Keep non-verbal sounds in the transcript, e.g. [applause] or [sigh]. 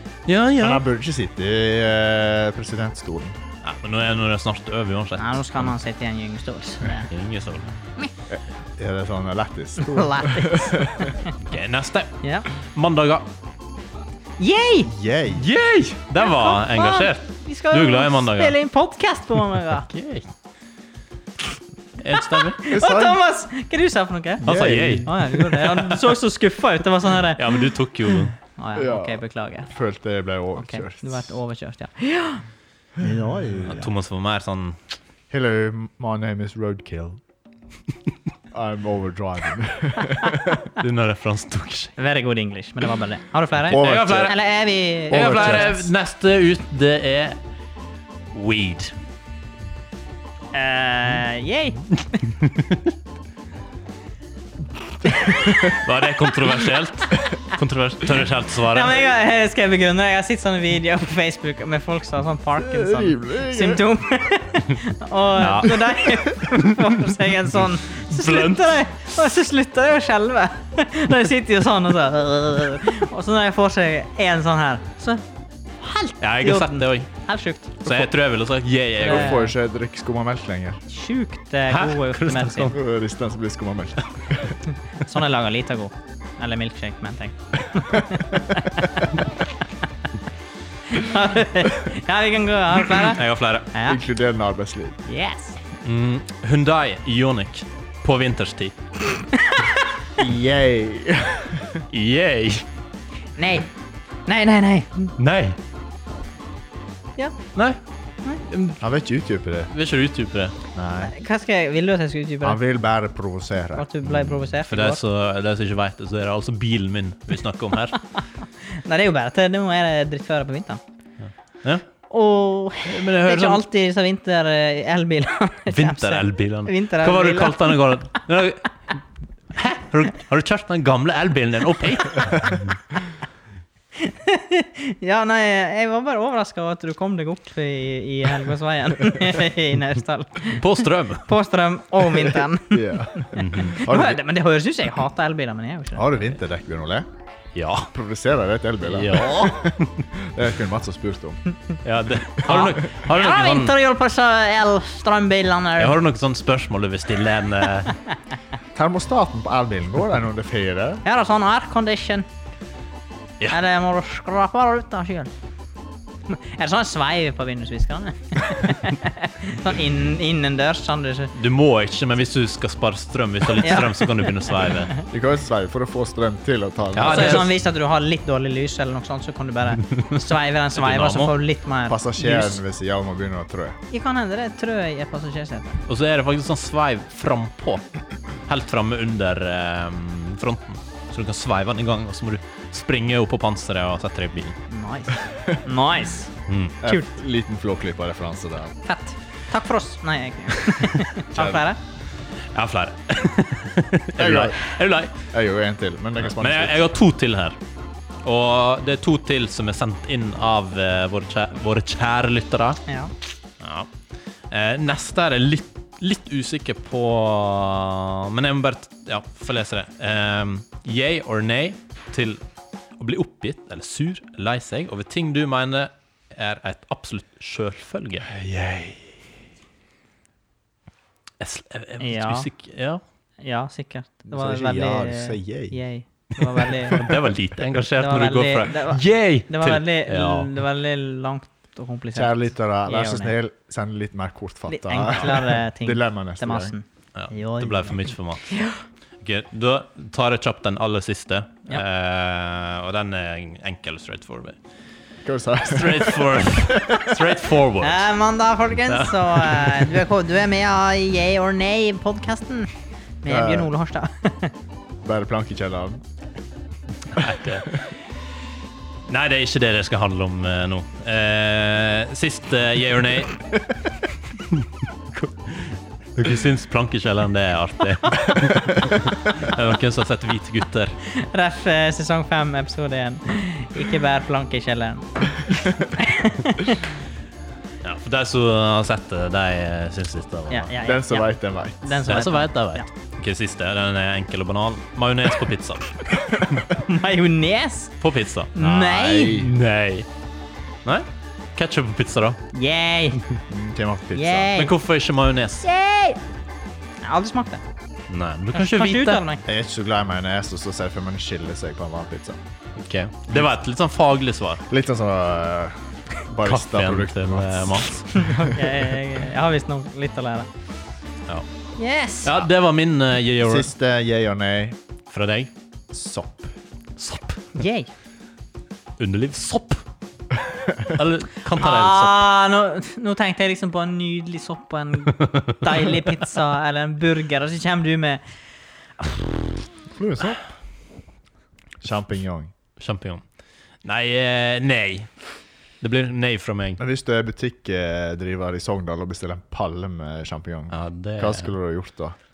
Ja, Men ja. han burde ikke sitte i eh, presidentstolen. Nei, men nå er nå er det snart over uansett. Nei, nå skal han sitte i en gyngestol. så det- Ingen som- Er det sånn [laughs] lættis? [laughs] Lættis. Ok, neste. Ja. Mandager. Yay! Yay! Yay! Den var Hva faen? engasjert. Vi skal Du er jo glad i mandager. spille inn podkast på [laughs] mandager. Yay. Enstemmig. Jeg Å, sa- Thomas! Hva er det du sa for noe? Han sa yay. Å ja, du gjorde det. Han så så skuffa ut. Det var sånn herre Ja, men du tok jo Å ja, Ja. OK, beklager. Følte jeg ble Ok, overkjørt. Du ble overkjørt, ja. Ja, Thomas var mer sånn Hello, my name is Roadkill. I'm overdriving. Denne referansen tok ikke Very good English, men det var bare det. Har du flere? Over- Jeg har [laughs] flere. Eller er vi Jeg har flere. Overkjørt. Neste ut, det er weed. Eh, Yay! [laughs] Var det kontroversielt? Kontrovers Tørrskjelt Ja, svaret? men jeg, jeg eh, skal jeg begrunne. Jeg har sett sånne videoer på Facebook med folk som har sånn Parkinson-symptom. [laughs] og Ja. når de får seg en sånn, så Blunt. slutter de og så slutter de å skjelve. [laughs] De sitter jo sånn og så Og så når de får seg en sånn her, så helt Ja, jeg har sett det òg, Helt sjukt. så jeg tror jeg ville sagt yeah, yeah. Jeg får ikke drikke skummamelk lenger. Sjukt eh, Hæ? god Hvordan urtemedisin. Nå er det Risten som blir skummamelk. Sånn jeg lager lita god. Eller milkshake, [laughs] mente jeg. [laughs] ja, vi kan gå. Har du [laughs] flere? Jeg har flere. Ja. Inkluderende arbeidsliv. Yes. Mm, Hyundai Ioniq på vinterstid. Yay! Yay. Nei. Nei, nei, nei. Nei. Ja. Nei. [laughs] Han vet ikke utdype det. Vil ikke du utdype det? Nei. Hva skal jeg, Ville du at jeg skulle utdype Han det? vil bare provosere. At du ble provosert? For i de går? som de som ikke vet det, så er det altså bilen min vi snakker [laughs] om her. Nei, det er jo bare til nå er det drittfører på vinteren. Ja. Og Men jeg det er hører ikke sånn alltid disse eh, vinter-elbilene. Vinterelbilene. Vinterelbiler. Hva var det du kalte den i [laughs] går? Hæ? Har du, har du kjørt den gamle elbilen din opp [laughs] hit? Ja, nei, jeg var bare overraska over at du kom deg opp i, i Helgåsveien [laughs] i Naustdal. På strøm? På strøm om [laughs] vinteren. Ja. Har Nå er du, det- Men det høres ut som jeg hater elbiler, men jeg gjør jo ikke det. har du vinterdekk, Bjørn Ole? Ja. Provoserer det et elbil? da? Ja. [laughs] Det kunne Mats ha spurt om. ja det. Har du noe, har du Ja, noe sånn vinterhjul på så el-strømbilene. jeg har du noen sånne spørsmål du vil stille en eh, Termostaten på elbilen, går den under fire? Er det sånn aircondition? Ja. Eller må du skrape det ut av sjøl? Er det sånn sveiv på [laughs] vindusviskerne? sånn inn- innendørs? Sånn du ikke Du må ikke, men hvis du skal spare strøm, hvis du har litt Ja. strøm, så kan du begynne å sveive. Du kan jo sveive for å få strøm til å ta den. Ja, Så er det det er- sånn, Hvis at du har litt dårlig lys, eller noe sånt, så kan du bare sveive [laughs] den sveiva, så Dynamo. får du litt mer Passasjeren lys. ved sida av må begynne å trø. Det kan hende det tror jeg er passasjersetet. Og så er det faktisk sånn sveiv frampå. Helt framme under eh, fronten. Så du kan sveive den i gang, og så må du springe opp på panseret og sette deg i bilen. Nice. [laughs] nice. Kult. Eh, Liten flåklypa-referanse der. Fett. Takk for oss. Nei, [laughs] jeg Har du flere? Jeg har flere. er du lei? Er du lei? Jeg gjorde en til, men jeg kan Men jeg, jeg har to til her. Og det er to til som er sendt inn av eh, våre, kjære, våre kjære lyttere. Ja. Ja. Eh, neste er jeg litt, litt usikker på Men jeg må bare t- ja, få lese det. Um, yay or nay til å bli oppgitt eller sur, lei seg over ting du mener er et absolutt sjølfølge. Jeg, sl- jeg, jeg er litt Ja. usikker Ja. ja, sikkert. Det Så var det er ikke veldig ja, du sier yay. Yay. Det var veldig Det var lite engasjert Det var når du går veldig- fra det var- yay Det var veldig, ja. det var veldig langt og komplisert. Kjære lyttere, vær så Jeg snill, send litt mer Litt kortfatta enklere ting dilemma neste til gang. massen. Ja, Yay. det ble for mye for meg. Ok, da tar jeg kjapt den aller siste, Ja. eh, og den er enkel straight forward. [laughs] Hva sa du? Straight forward. [laughs] Straight forward. Eh, mandag, folkens, så eh, du, er, ko- du er med i Yay or Nay-podkasten med Ja. Bjørn Ole Horstad. [laughs] Bare plank i kjelleren? Nei, det, nei, det er ikke det det skal handle om eh, nå. Eh, sist eh, yeah or nay. Dere syns plankekjelleren det er artig. det er noen som har sett Hvite gutter. Ref eh, sesong fem, episode én. Ikke bær planke i kjelleren. Ja, for de som har sett det, de eh, syns dette var Ja, ja, ja, Den som ja. veit, den veit. Den Den som vet, vet. de vet. Ok, siste. Den er enkel og banal. Majones på pizza. Majones? På pizza. [laughs] Nei! Nei. Nei? Ketchup på pizza, da. Yay! Kjem opp pizza. Yay! Men hvorfor ikke majones? Yay! Jeg har aldri smakt det. Nei, men du kan Kanskje ikke jeg vite. uttaler meg. Jeg er ikke så glad i majones, og så ser jeg for meg den skiller seg på en vanlig pizza. Ok, Det var et litt sånn faglig svar. Litt sånn som uh, Kaffen baristaproduktet til eh, Mats. Mats. Ok, jeg, jeg, jeg har visst noe litt å lære. Ja. Yes! ja, det var min uh, year Siste yeah or nay fra deg. sopp. Sopp. Yay! Underlivssopp. Eller kantarellsopp. Ah, nå, nå tenkte jeg liksom på en nydelig sopp og en deilig pizza eller en burger, og så kommer du med Fluesopp. Sjampinjong. Sjampinjong. Nei, eh, nei. Det blir nei fra meg. Men hvis du er butikkdriver i Sogndal og bestiller en palle med sjampinjong, Ja, det hva skulle du ha gjort da?